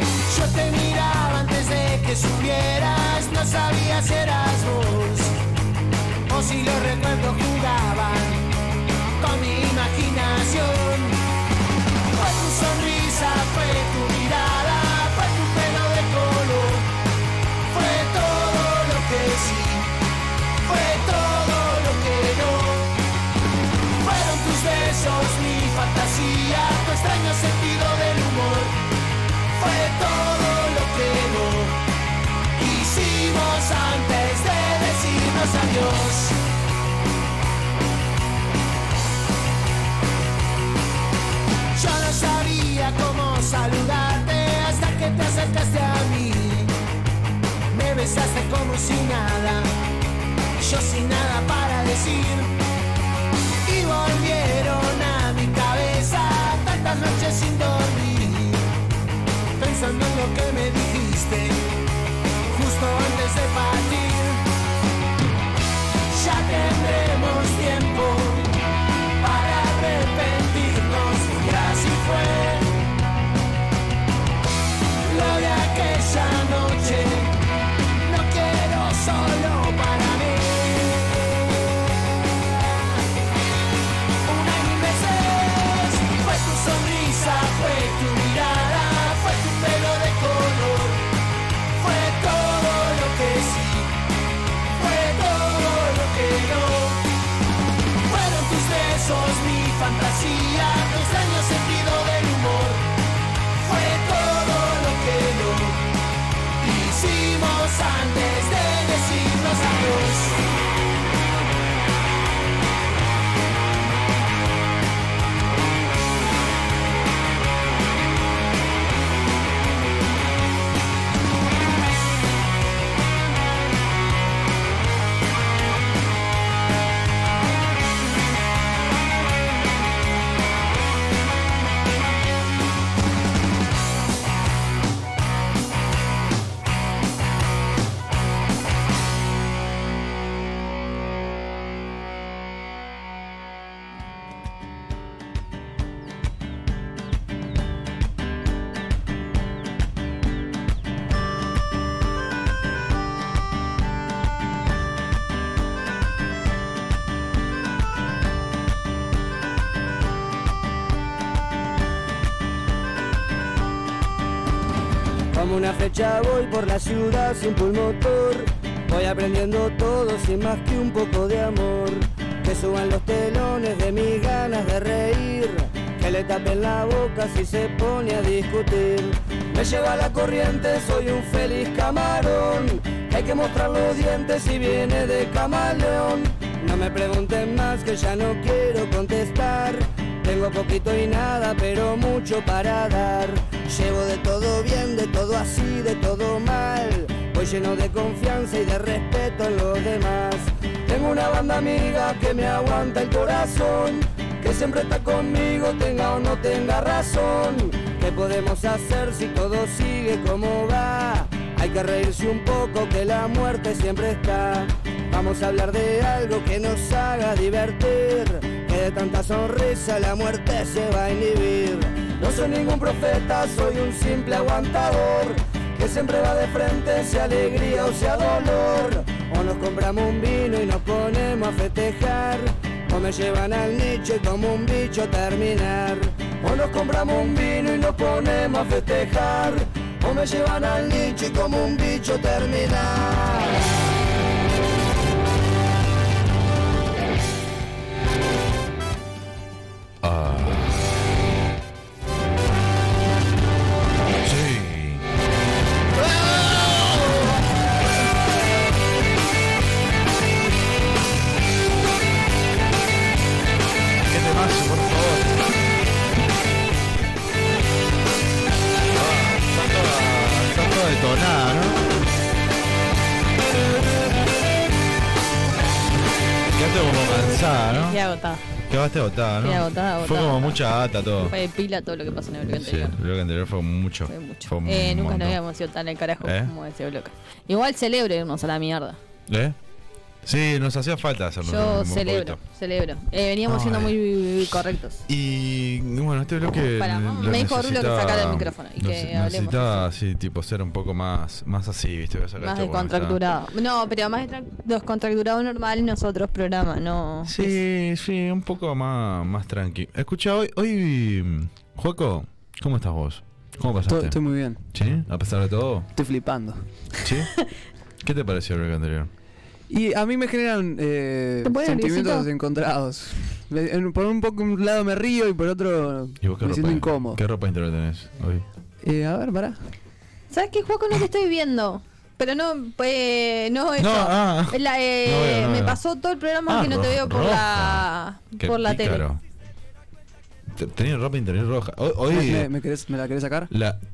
Yo te miraba antes de que subieras, no sabía si eras vos o si los recuerdos jugaban con mi imaginación. Fue tu sonrisa, fue tu mirada, fue tu pelo de color, fue todo lo que sí, fue todo lo que no. Fueron tus besos, mi fantasía, tu extraño sentido del humor, fue todo lo que no. Hicimos antes de decirnos adiós. Yo no sabía cómo saludarte hasta que te acercaste a mí. Me besaste como si nada, yo sin nada para decir. Y volvieron a mi cabeza tantas noches sin dormir, pensando en lo que me dijiste justo antes de partir. Ya tendremos tiempo para arrepentirnos, y así fue. Lo de aquella noche no quiero solo para mí. Un año y meses fue tu sonrisa, fue tu mirada, fue tu pelo de color, fue todo lo que sí, fue todo lo que no. Fueron tus besos, mi fantasía, tu extraño sentido del humor. Fue todo lo que no hicimos antes de decirnos adiós. Como una flecha voy por la ciudad sin pulmotor. Voy aprendiendo todo sin más que un poco de amor. Que suban los telones de mis ganas de reír. Que le tapen la boca si se pone a discutir. Me lleva la corriente, soy un feliz camarón. Hay que mostrar los dientes si viene de camaleón. No me pregunten más que ya no quiero contestar. Tengo poquito y nada, pero mucho para dar. Llevo de todo bien, de todo así, de todo mal. Voy lleno de confianza y de respeto en los demás. Tengo una banda amiga que me aguanta el corazón, que siempre está conmigo, tenga o no tenga razón. ¿Qué podemos hacer si todo sigue como va? Hay que reírse un poco, que la muerte siempre está. Vamos a hablar de algo que nos haga divertir que de tanta sonrisa la muerte se va a inhibir. No soy ningún profeta, soy un simple aguantador, que siempre va de frente, sea alegría o sea dolor. O nos compramos un vino y nos ponemos a festejar, o me llevan al nicho y como un bicho a terminar. O nos compramos un vino y nos ponemos a festejar, o me llevan al nicho y como un bicho a terminar. Está todo detonado, ¿no? Quedaste como cansada, ¿Ah, ¿no? Y agotada. Quedaste agotada, ¿no? Quedé agotada, Fue agotada. como mucha Ah, gata todo. Fue pila todo lo que pasó en el bloque Sí, anterior. el bloque anterior fue mucho. Fue un Eh, nunca montón. nos habíamos ido tan al carajo ¿Eh? como ese bloque. Igual celebremos a la mierda. ¿Eh? Sí, nos hacía falta hacerlo. un- Yo un celebro, poquito. celebro. Eh, veníamos Ay. siendo muy correctos. Y bueno, este bloque. Pará, lo me dijo Rulo que necesitaba- sacara el micrófono y lo que se- hablemos, Necesitaba, sí, tipo, ser un poco más, más así, ¿viste? Voy a sacar Más esto porque me está- descontracturado. No, pero más destra- descontracturado normal nosotros programa, no. Sí, sí, un poco más, más tranqui. Escucha, hoy, hoy, mm, Juaco, ¿cómo estás vos? ¿Cómo pasaste? Estoy- estoy muy bien. ¿Sí? ¿A pesar de todo? Estoy flipando. ¿Sí? ¿Qué te pareció el bloque anterior? Y a mí me generan eh, ¿Te pones sentimientos nerviosito? encontrados. Me- en- por un poco un lado me río y por otro ¿Y vos qué me ropa? siento incómodo. ¿Qué ropa interior tenés hoy? Eh, a ver, pará. ¿Sabes qué, Juaco? No te estoy viendo. Pero no, eh, no, eso. ah. La, eh, No veo, no me veo. pasó todo el programa Ah, que no te ro- veo por la Qué por la tele. pícaro. Te- Tenía ropa interior roja. Hoy, hoy ¿Me, me querés- me la querés sacar? la...